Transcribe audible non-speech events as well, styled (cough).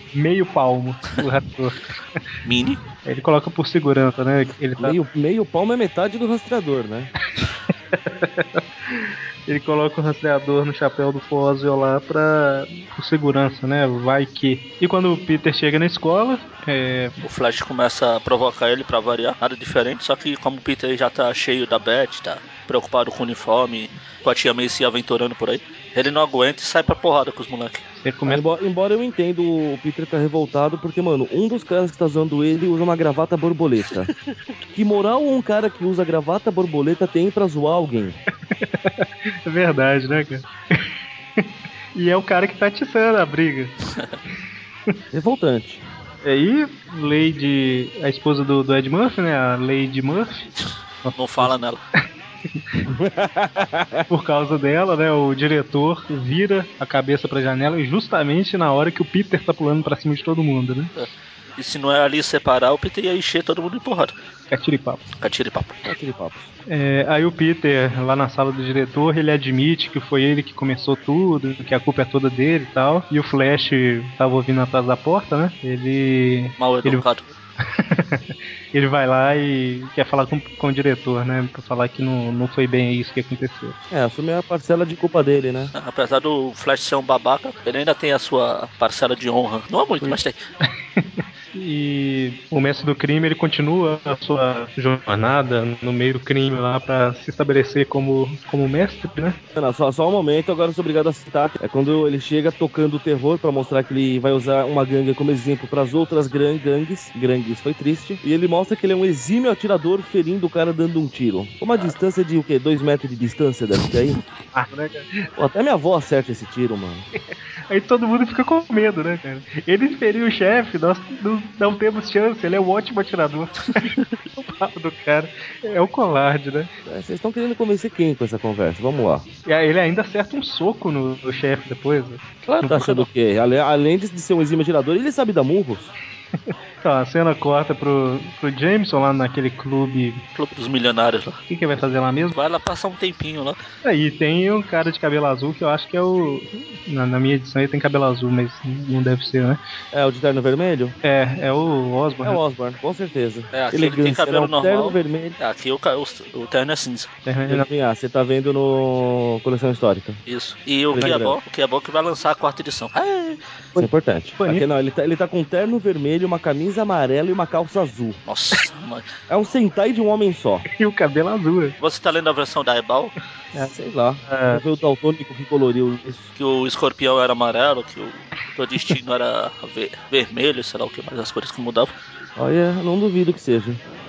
Meio palmo o raptor. Mini? (laughs) Ele coloca por segurança, né? Ele Ah. tá Meio, meio palmo é metade do rastreador, né? Ele coloca o rastreador no chapéu do Foswell lá pra por segurança, né? Vai que. E quando o Peter chega na escola, é, O Flash começa a provocar ele para variar, nada diferente, só que como o Peter já tá cheio da Beth, tá preocupado com o uniforme, com a tia May se aventurando por aí, ele não aguenta e sai pra porrada com os moleques. ele começa Embo- Embora, eu entenda o Peter tá revoltado, porque, mano, um dos caras que tá usando ele usa uma gravata borboleta. que moral um cara que usa gravata borboleta tem pra zoar alguém? É verdade, né, cara? (laughs) e é o cara que tá atiçando a briga. Revoltante. E aí, Lady. A esposa do, do Ed Murphy, né? A Lady Murphy. Não fala nela. Por causa dela, né? O diretor vira a cabeça pra janela justamente na hora que o Peter tá pulando pra cima de todo mundo, né? E se não é ali separar, o Peter ia encher todo mundo de porrada. Catiripapo. Catiripapo. Aquele papo. É, aí o Peter, lá na sala do diretor, ele admite que foi ele que começou tudo, que a culpa é toda dele e tal. E o Flash tava ouvindo atrás da porta, né? Ele. Mal Ele- educado. (laughs) ele vai lá e quer falar com, com o diretor, né? Pra falar que não, não foi bem isso que aconteceu. É, assumir a parcela de culpa dele, né? Apesar do Flash ser um babaca, ele ainda tem a sua parcela de honra. Não é muito, mas tem. E o mestre do crime ele continua a sua jornada no meio do crime lá pra se estabelecer como, como mestre, né? Não, só, só um momento, agora eu sou obrigado a citar. É quando ele chega tocando o terror pra mostrar que ele vai usar uma gangue como exemplo pras outras gran gangues. Grangues, foi triste. E ele mostra que ele é um exímio atirador ferindo o cara dando um tiro. Uma distância de o quê? Dois metros de distância deve ter aí? Ah, né, cara? Pô, até minha avó acerta esse tiro, mano. Aí todo mundo fica com medo, né, cara? Ele feriu o chefe, nós não, não temos chance, ele é um ótimo atirador. (laughs) o papo do cara é o colarde, né? É, Vocês estão querendo convencer quem com essa conversa? Vamos lá. E aí ele ainda acerta um soco no, no chefe depois. né? Claro, tá achando o quê? Ale- Além de ser um exímio atirador, ele sabe dar murros. Então, a cena corta pro, pro Jameson lá naquele clube. Clube dos milionários lá. O que, que ele vai fazer lá mesmo? Vai lá passar um tempinho lá. Aí tem um cara de cabelo azul que eu acho que é o. Na, na minha edição ele tem cabelo azul, mas não deve ser, né? É, o de terno vermelho? É, é o É o Osborne. Osborne, com certeza. É, aquele que tem Elegância, cabelo né? O terno normal. É, vermelho. Aqui o, ca- o, o terno é cinza. né? (laughs) Adivinhar, você tá vendo no Coleção Histórica. Isso. E o Obrigado. Kiabó, o Kiabó que vai lançar a quarta edição. Ah, Isso é importante. Bonito. Aqui não, ele tá, ele tá com um terno vermelho, uma camisa amarela e uma calça azul. nossa, mãe. É um Sentai de um homem só. E o cabelo azul. é. Você tá lendo a versão da Ebal, É, sei lá. É. Foi o Daltônico que coloriu isso. que o escorpião era amarelo, que o teu destino era ve- vermelho, sei lá o que mais, as cores que mudavam. Olha, não duvido que seja.